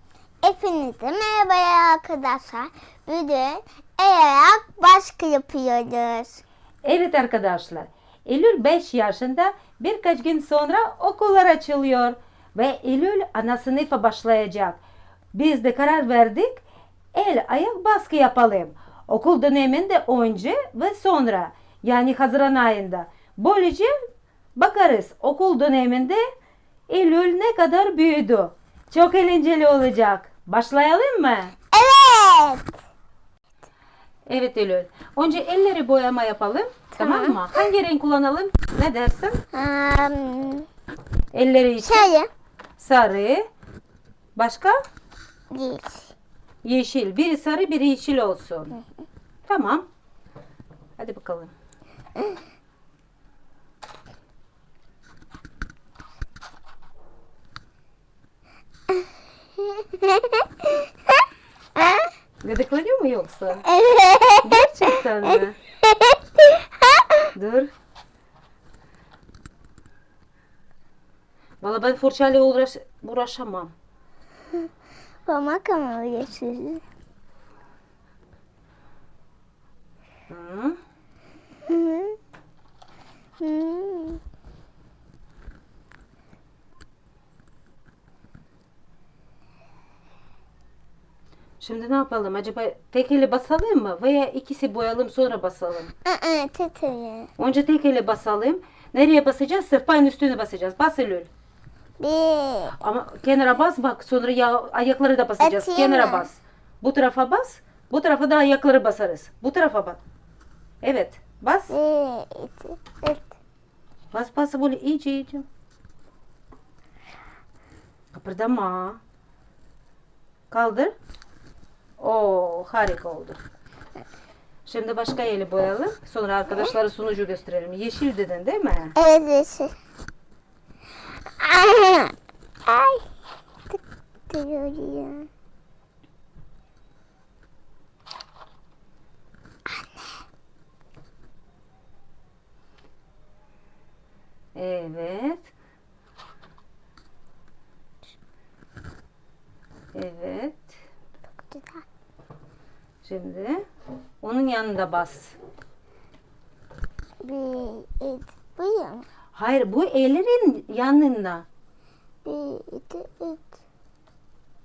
arkadaşlar bugün el ayak baskı yapıyoruz. Evet arkadaşlar, Eylül 5 yaşında birkaç gün sonra okullar açılıyor ve Eylül ana sınıfa başlayacak. Biz de karar verdik el ayak baskı yapalım. Okul döneminde önce ve sonra yani Haziran ayında. Böylece bakarız okul döneminde Eylül ne kadar büyüdü. Çok eğlenceli olacak. Başlayalım mı? Evet. Evet Eylül. Önce elleri boyama yapalım. Tamam, Tamam. mı? Hangi renk kullanalım? Ne dersin? Um, Elleri için şöyle sarı. Başka? değil. Yeşil. Biri sarı, biri yeşil olsun. Tamam. Hadi bakalım. Gıdıklanıyor mu yoksa? evet. Gerçekten mi? Dur. Valla ben fırçayla uğraş, uğraşamam. Parmak ama yeşil. Hı. Hı. Hı. Şimdi ne yapalım? Acaba tek ele basalım mı? Veya ikisi boyalım sonra basalım. Aa, teteli. Önce tek ele basalım. Nereye basacağız? Sehpanın üstüne basacağız. Bas Eylül. Bir. Ama kenara bas bak. Sonra ya, ayakları da basacağız. Atayım kenara mı? bas. Bu tarafa bas. Bu tarafa da ayakları basarız. Bu tarafa bas. Evet. Bas. Bir. iki, üç. Bas bas böyle iyice iyice. Kıpırdama. Kaldır. Oo harika oldu. Şimdi başka eli boyayalım. Sonra arkadaşlara sunucu gösterelim. Yeşil dedin değil mi? Evet yeşil. Ay. Ay. Evet. Evet. Güzel. Şimdi onun yanında bas. Bir, iki, buyurun. Hayır bu ellerin yanında. Bir, iki, üç.